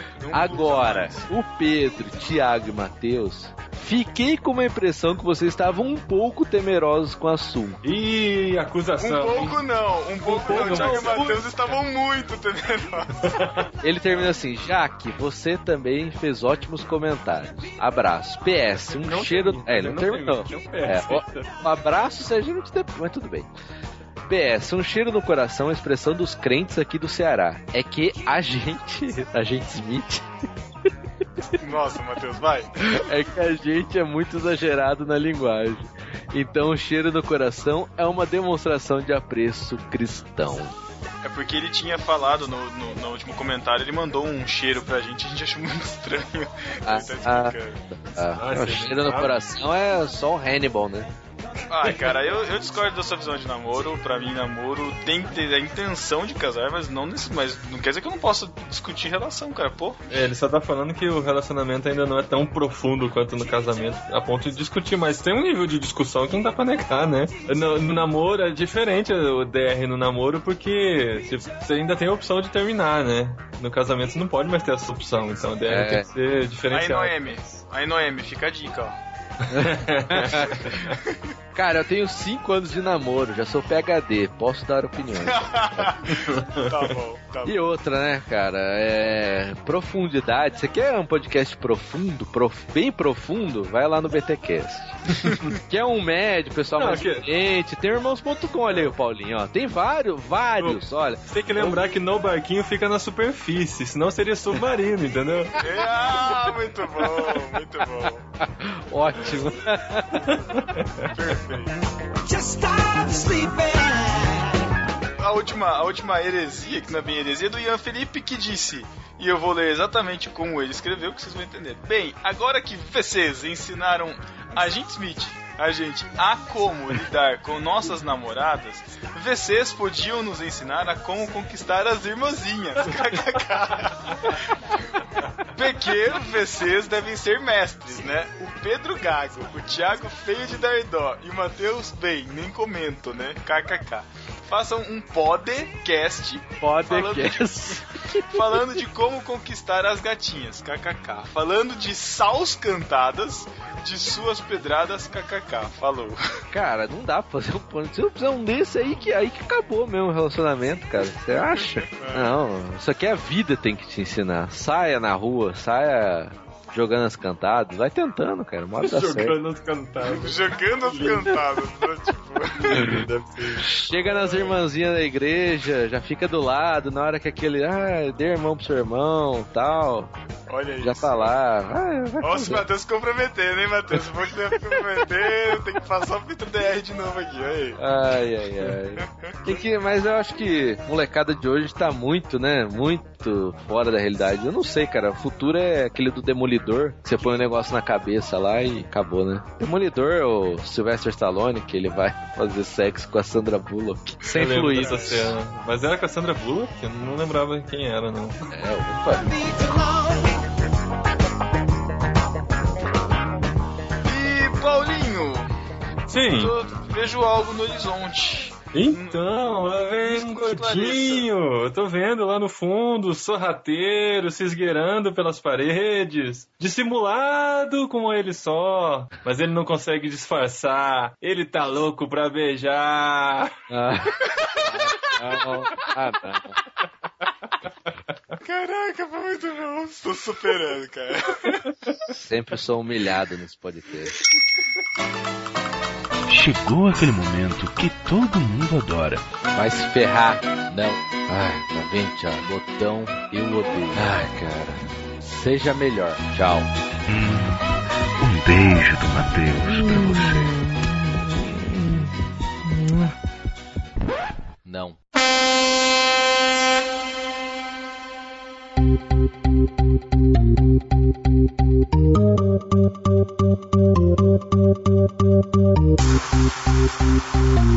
Não Agora, usa mais. o Pedro, Thiago e Matheus, fiquei com uma impressão que vocês estavam um pouco temerosos com o assunto. Ih, Um acusação. pouco não, um pouco não. pouco O Thiago e não. Matheus estavam muito temerosos. Ele termina assim: Jaque, você também fez ótimos comentários. Abraço. PS, um cheiro. é, não, terminou. É, ó, um abraço, Sérgio, muito tempo, mas tudo bem. PS, um cheiro no coração, a expressão dos crentes aqui do Ceará. É que a gente, a gente Smith, Nossa, Matheus, vai. é que a gente é muito exagerado na linguagem. Então, o cheiro no coração é uma demonstração de apreço cristão. É porque ele tinha falado no, no, no último comentário, ele mandou um cheiro pra gente, a gente achou muito estranho. Ele tá Ah, explicando. Ah, Ah, o sim, cheiro no claro. coração é só o Hannibal, né? Ai, cara, eu, eu discordo da sua visão de namoro. Pra mim, namoro tem que ter a intenção de casar, mas não nesse, mas não quer dizer que eu não posso discutir relação, cara. Pô, É, ele só tá falando que o relacionamento ainda não é tão profundo quanto no casamento, a ponto de discutir, mas tem um nível de discussão que não dá pra negar, né? No, no namoro é diferente o DR no namoro, porque se- você ainda tem a opção de terminar, né? No casamento você não pode mais ter essa opção, então o DR É. tem que ser aí diferenciado. Noemi, é aí Noemi, fica a dica, ó. Cara, eu tenho 5 anos de namoro, já sou PHD, posso dar opiniões. Tá bom, tá bom. E outra, né, cara? É. Profundidade. Você quer um podcast profundo, prof- bem profundo? Vai lá no BTcast. quer um médio, pessoal Não, mais que- gente. Tem o irmãos.com, olha aí o Paulinho, ó. Tem vários, vários, olha. Você tem que lembrar que no barquinho fica na superfície, senão seria submarino, entendeu? É, Ah, muito bom, muito bom. Ótimo. A última, a última heresia, que não é bem heresia, é do Ian Felipe, que disse, e eu vou ler exatamente como ele escreveu, que vocês vão entender. Bem, agora que vocês ensinaram a gente Smith a gente a como lidar com nossas namoradas, VCs podiam nos ensinar a como conquistar as irmãzinhas. KKK. Pequeno VCs devem ser mestres, né? O Pedro Gago, o Thiago Feio de Dardó e o Matheus Bem, nem comento, né? KKK. Façam um podcast Podcast. falando de como conquistar as gatinhas, kkk. Falando de sals cantadas, de suas pedradas, kkk. Falou. Cara, não dá pra fazer um plano. Se eu fizer um desse aí que, aí que acabou mesmo o relacionamento, cara. Você acha? Não, isso aqui é a vida tem que te ensinar. Saia na rua, saia jogando as cantadas, vai tentando, cara. Uma hora dá certo. Jogando as cantadas. Jogando as cantadas, né? tipo. Deve ser. Chega nas irmãzinhas da igreja, já fica do lado, na hora que aquele, ah, dê irmão pro seu irmão, tal, Olha isso. já tá lá. Ah, vai Nossa, o fazer. Matheus se comprometendo, hein, Matheus? Vou te comprometer, tem que passar o Pito DR de novo aqui, olha aí. Ai, ai, ai. Tem que, mas eu acho que a molecada de hoje tá muito, né? Muito fora da realidade. Eu não sei, cara. O futuro é aquele do Demolidor. que Você põe um negócio na cabeça lá e acabou, né? Demolidor, o Sylvester Stallone, que ele vai fazer sexo com a Sandra Bullock. Sem Eu lembro fluido. dessa cena. Mas era com a Sandra Bullock? Eu não lembrava quem era, não. É, opa. E Paulinho, Sim. tô- vejo algo no horizonte. Então, lá vem um gordinho. Eu tô vendo lá no fundo, sorrateiro, se esgueirando pelas paredes. Dissimulado como ele só. Mas ele não consegue disfarçar. Ele tá louco pra beijar. Ah, não. Ah, não. Caraca, foi muito bom. Estou superando, cara. Sempre sou humilhado nesse podcast. Chegou aquele momento que todo mundo adora. Mas ferrar, não. Ai, tá vendo, tchau. Botão, eu odeio. Ai, cara. Seja melhor. Tchau. Um beijo do Matheus pra você. Não.